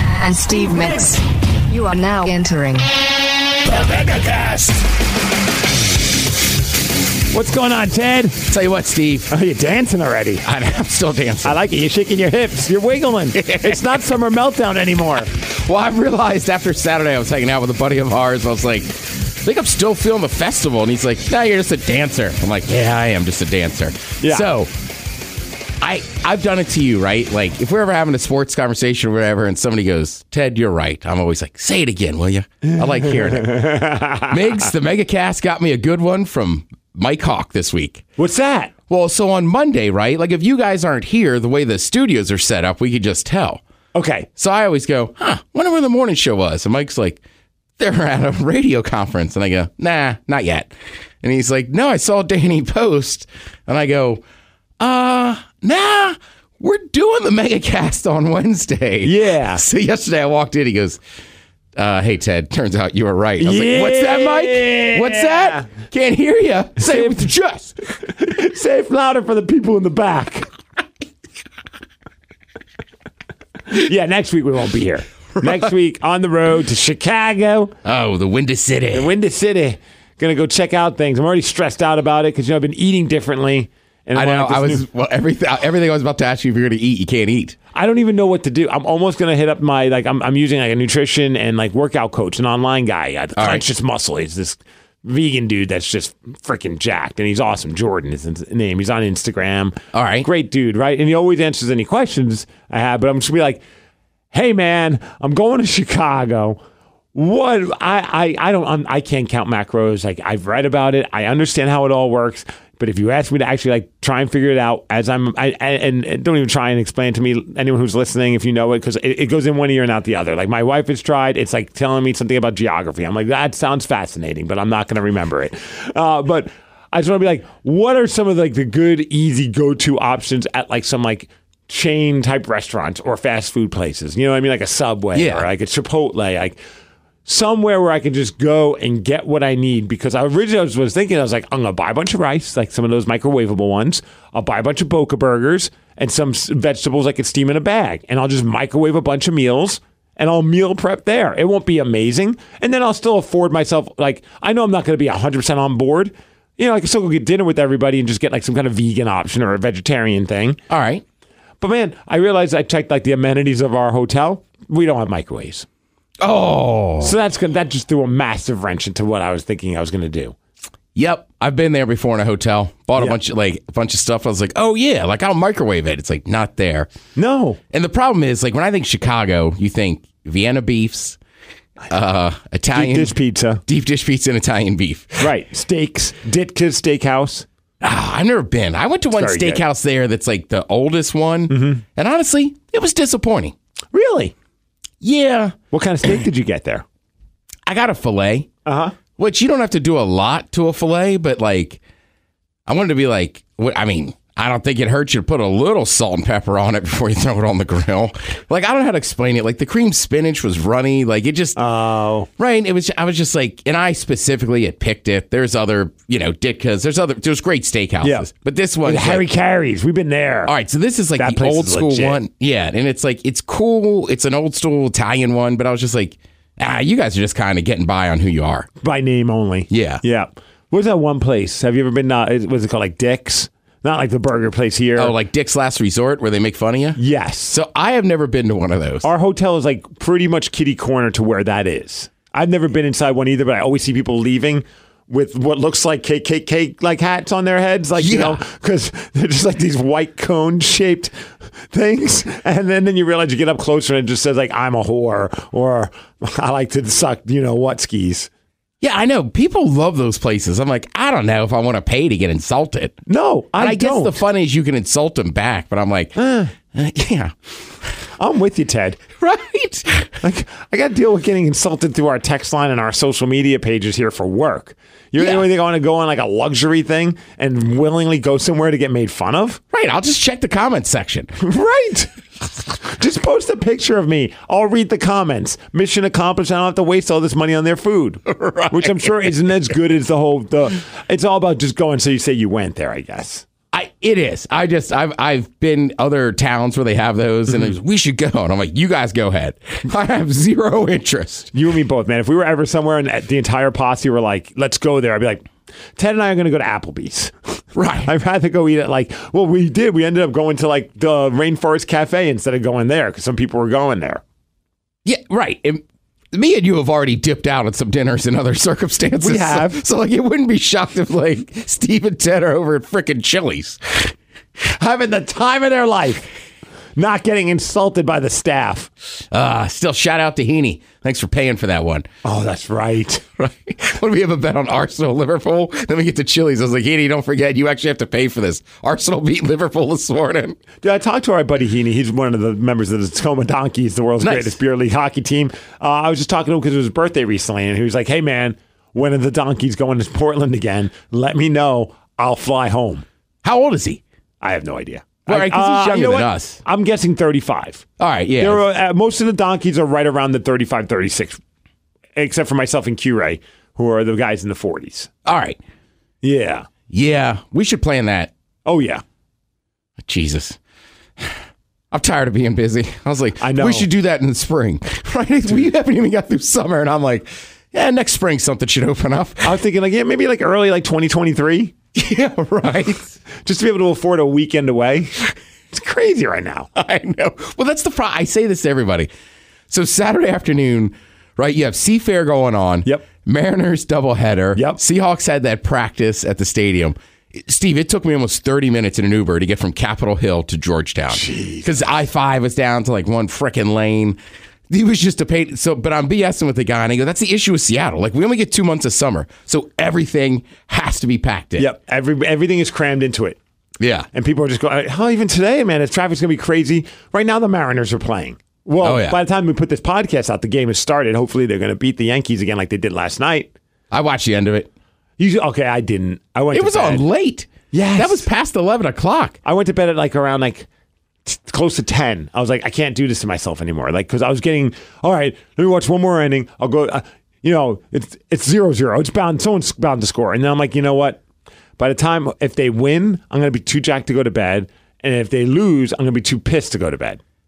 and Steve Migs. You are now entering The Megacast. What's going on, Ted? Tell you what, Steve. Oh, you're dancing already. I- I'm still dancing. I like it. You're shaking your hips. You're wiggling. it's not summer meltdown anymore. Well, I realized after Saturday I was hanging out with a buddy of ours. I was like, I think I'm still feeling the festival. And he's like, No, you're just a dancer. I'm like, Yeah, I am just a dancer. Yeah. So I I've done it to you, right? Like if we're ever having a sports conversation or whatever, and somebody goes, Ted, you're right. I'm always like, say it again, will you? I like hearing it. Migs, the MegaCast got me a good one from Mike Hawk this week. What's that? Well, so on Monday, right? Like if you guys aren't here, the way the studios are set up, we could just tell. Okay. So I always go, huh, wonder where the morning show was. And Mike's like, they're at a radio conference. And I go, nah, not yet. And he's like, no, I saw Danny post. And I go, uh, nah, we're doing the megacast on Wednesday. Yeah. So yesterday I walked in, he goes, uh, hey, Ted, turns out you were right. I was like, what's that, Mike? What's that? Can't hear you. Say it with your chest. Say it louder for the people in the back. yeah, next week we won't be here. Next week on the road to Chicago, Oh, the Windy City. The Windy City. Gonna go check out things. I'm already stressed out about it because you know I've been eating differently. And I know. I was new- well. Everything. Everything I was about to ask you if you're going to eat, you can't eat. I don't even know what to do. I'm almost gonna hit up my like I'm I'm using like a nutrition and like workout coach, an online guy. Uh, All right. Conscious Muscle. He's this vegan dude that's just freaking jacked, and he's awesome. Jordan is his name. He's on Instagram. All right. great dude, right? And he always answers any questions I have. But I'm just gonna be like, hey man, I'm going to Chicago. What I I I don't I'm, I can't count macros. Like I've read about it. I understand how it all works. But if you ask me to actually like try and figure it out as I'm, I, I and, and don't even try and explain to me anyone who's listening if you know it because it, it goes in one ear and out the other. Like my wife has tried. It's like telling me something about geography. I'm like that sounds fascinating, but I'm not going to remember it. Uh, but I just want to be like, what are some of like the good, easy go to options at like some like chain type restaurants or fast food places? You know what I mean? Like a Subway Yeah. or like a Chipotle, like somewhere where I can just go and get what I need. Because I originally was, was thinking, I was like, I'm gonna buy a bunch of rice, like some of those microwavable ones. I'll buy a bunch of Boca burgers and some vegetables I could steam in a bag, and I'll just microwave a bunch of meals. And I'll meal prep there. It won't be amazing. And then I'll still afford myself, like, I know I'm not going to be 100% on board. You know, I can still go get dinner with everybody and just get like some kind of vegan option or a vegetarian thing. All right. But man, I realized I checked like the amenities of our hotel. We don't have microwaves. Oh. So that's good. That just threw a massive wrench into what I was thinking I was going to do. Yep. I've been there before in a hotel. Bought a Yeah. bunch of like a bunch of stuff. I was like, oh yeah, like I'll microwave it. It's like not there. No. And the problem is, like when I think Chicago, you think Vienna beefs, uh, Italian Dish pizza. deep dish pizza, and Italian beef. Right. Steaks. Ditka's Steakhouse. Ah, I've never been. I went to one very good. steakhouse there that's like the oldest one, and honestly, it was disappointing. Really? Yeah, What kind of steak did you get there? I got a fillet. Uh huh. Which you don't have to do a lot to a fillet, but like, I wanted to be like, what, I mean, I don't think it hurts you to put a little salt and pepper on it before you throw it on the grill. Like, I don't know how to explain it. Like, the cream spinach was runny. Like, it just, Oh. right. It was, I was just like, and I specifically had picked it. There's other, you know, Ditka's, there's other, there's great steakhouses. Yeah. But this one, Harry Caray's. We've been there. all right, so this is like That the old school legit. one. Yeah, and it's like it's cool. It's an old school Italian one, but I was just like, ah, you guys are just kind of getting by on who you are. By name only. Yeah. Yeah. What's that one place? Have you ever been, uh, was it called? Like Dick's? Not like the burger place here. Oh, like Dick's Last Resort, where they make fun of you. yes. So I have never been to one of those. Our hotel is like pretty much kitty corner to where that is. I've never been inside one either, but I always see people leaving with what looks like KKK like hats on their heads, like you Yeah. know, because they're just like these white cone shaped things, and then then you realize you get up closer and it just says like I'm a whore or I like to suck, you know what skis. Yeah, I know. People love those places. I'm like, I don't know if I want to pay to get insulted. No, I, I, guess don't. the fun is you can insult them back, but I'm like, uh, yeah, I'm with you, Ted. right. Like I got to deal with getting insulted through our text line and our social media pages here for work. You Yeah. really think I want to go on like a luxury thing and willingly go somewhere to get made fun of? Right. I'll just check the comments section. Right. Just post a picture of me. I'll read the comments. Mission accomplished. I don't have to waste all this money on their food, which I'm sure isn't as good as the whole. The it's all about just going. So you say you went there, I guess. I It is. I just I've I've been other towns where they have those, and mm-hmm. it's, we should go. And I'm like, you guys go ahead. I have zero interest. You and me both, man. If we were ever somewhere and the entire posse were like, let's go there, I'd be like, Ted and I are going to go to Applebee's. Right. I'd rather go eat at like, well, we did. We ended up going to like the Rainforest Cafe instead of going there because some people were going there. Yeah, right. And me and you have already dipped out at some dinners in other circumstances. We have. So, so, like, it wouldn't be shocked if like Steve and Ted are over at frickin' Chili's. Having the time of their life. Not getting insulted by the staff. Uh, still, shout out to Heaney. Thanks for paying for that one. Oh, that's right. Right. When we have a bet on Arsenal Liverpool, then we get to Chili's. I was like, Heaney, don't forget, you actually have to pay for this. Arsenal beat Liverpool this morning. Dude, I talked to our buddy Heaney. He's one of the members of the Tacoma Donkeys, the world's Nice. greatest beer league hockey team. Uh, I was just talking to him because it was his birthday recently, and he was like, "Hey, man, when are the Donkeys going to Portland again? Let me know. I'll fly home." How old is he? I have no idea. Well, right, 'cause he's Uh, younger you know than what? us. I'm guessing 35. All right, yeah. There were, uh, most of the donkeys are right around the 35, 36, except for myself and Q Ray, who are the guys in the 40s. All right. Yeah. Yeah, we should plan that. Oh, yeah. Jesus. I'm tired of being busy. I was like, I know. we should do that in the spring. Right? We haven't even got through summer, and I'm like, yeah, next spring something should open up. I was thinking, like, yeah, maybe like early, like 2023, yeah, right. just to be able to afford a weekend away. It's crazy right now. I know. Well, that's the problem. I say this to everybody. So Saturday afternoon, right? You have Seafair going on. Yep. Mariners doubleheader. Yep. Seahawks had that practice at the stadium. Steve, it took me almost 30 minutes in an Uber to get from Capitol Hill to Georgetown. Because I 5 was down to like one frickin' lane. He was just a pain. So, but I'm BSing with the guy, and I go, that's the issue with Seattle. Like, we only get two months of summer. So everything has to be packed in. Yep. Every, everything is crammed into it. Yeah. And people are just going, oh, even today, man, if traffic's going to be crazy. Right now, the Mariners are playing. Well, Oh, yeah. by the time we put this podcast out, the game has started. Hopefully, they're going to beat the Yankees again like they did last night. I watched the end of it. You, okay, I didn't. I went It was bed. on late. Yes. That was past 11 o'clock. I went to bed at like around like t- close to 10. I was like, I can't do this to myself anymore. Like, because I was getting, all right, let me watch one more ending. I'll go, uh, you know, it's it's zero zero. It's bound, someone's bound to score. And then I'm like, you know what? By the time, if they win, I'm going to be too jacked to go to bed. And if they lose, I'm going to be too pissed to go to bed.